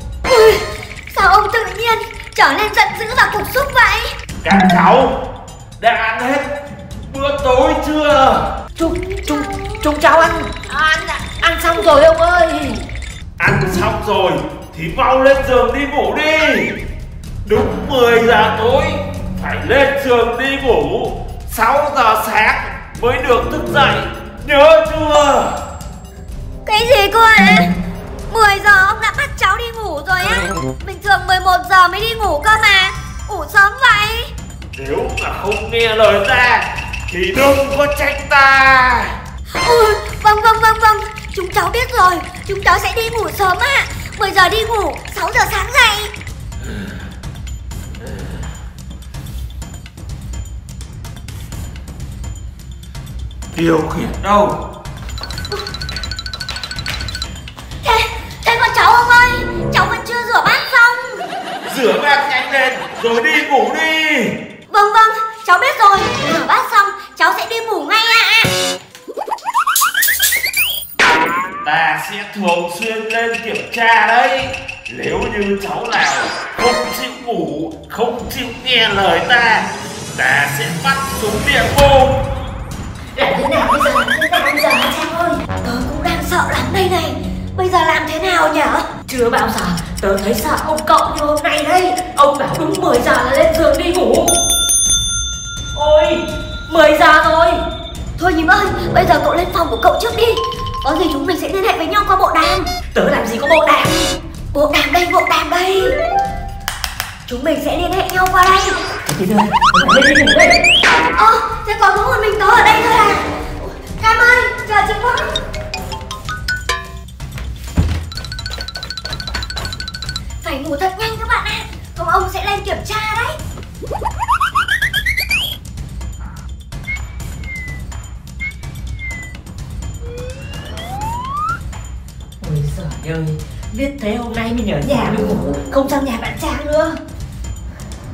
Ui, Sao ông tự nhiên trở nên giận dữ và cục xúc vậy? Các cháu đã ăn hết bữa tối chưa Chúng, chúng, chúng cháu ăn. Ăn, ăn xong rồi ông ơi. Ăn xong rồi thì mau lên giường đi ngủ đi. Đúng 10 giờ tối phải lên giường đi ngủ. 6 giờ sáng mới được thức dậy. Nhớ chưa? Cái gì cơ ạ 10 giờ ông đã bắt cháu đi ngủ rồi á. Bình thường 11 giờ mới đi ngủ cơ mà. Ngủ sớm vậy. Nếu mà không nghe lời ta Thì đừng có trách ta. Ừ, vâng vâng vâng vâng. Chúng cháu biết rồi. Chúng cháu sẽ đi ngủ sớm ạ. 10 giờ đi ngủ 6 giờ sáng dậy. Điều khiển đâu? Thế, thế còn cháu ông ơi? Cháu vẫn chưa rửa bát xong. Rửa bát nhanh lên Rồi đi ngủ đi. Vâng vâng, cháu biết rồi Rửa bát xong, cháu sẽ đi ngủ ngay ạ. Ta sẽ thường xuyên lên kiểm tra đấy. Nếu như cháu nào không chịu ngủ Không chịu nghe lời ta Ta sẽ bắt xuống địa ngục Làm thế nào bây giờ, làm thế nào bây giờ hả Trang ơi? Tớ cũng đang sợ lắm đây này. Bây giờ làm thế nào nhở? Chưa bao giờ tớ thấy sợ ông cậu như hôm nay đây. Ông bảo đúng 10 giờ là lên giường đi ngủ Ôi 10 giờ rồi. Thôi nhím ơi, bây giờ cậu lên phòng của cậu trước đi. Có gì chúng mình sẽ liên hệ với nhau qua bộ đàm. Tớ làm gì có bộ đàm? Bộ đàm đây, bộ đàm đây. Chúng mình sẽ liên hệ nhau qua đây. Thế đây Ơ, thế còn có một mình tớ ở đây thôi à? Cam ơi, chờ chị với Phải ngủ thật nhanh các bạn ạ. Không ông sẽ lên kiểm tra đấy Ôi giời ơi Biết thế hôm nay mình ở nhà đi ngủ Không sang nhà bạn Trang nữa.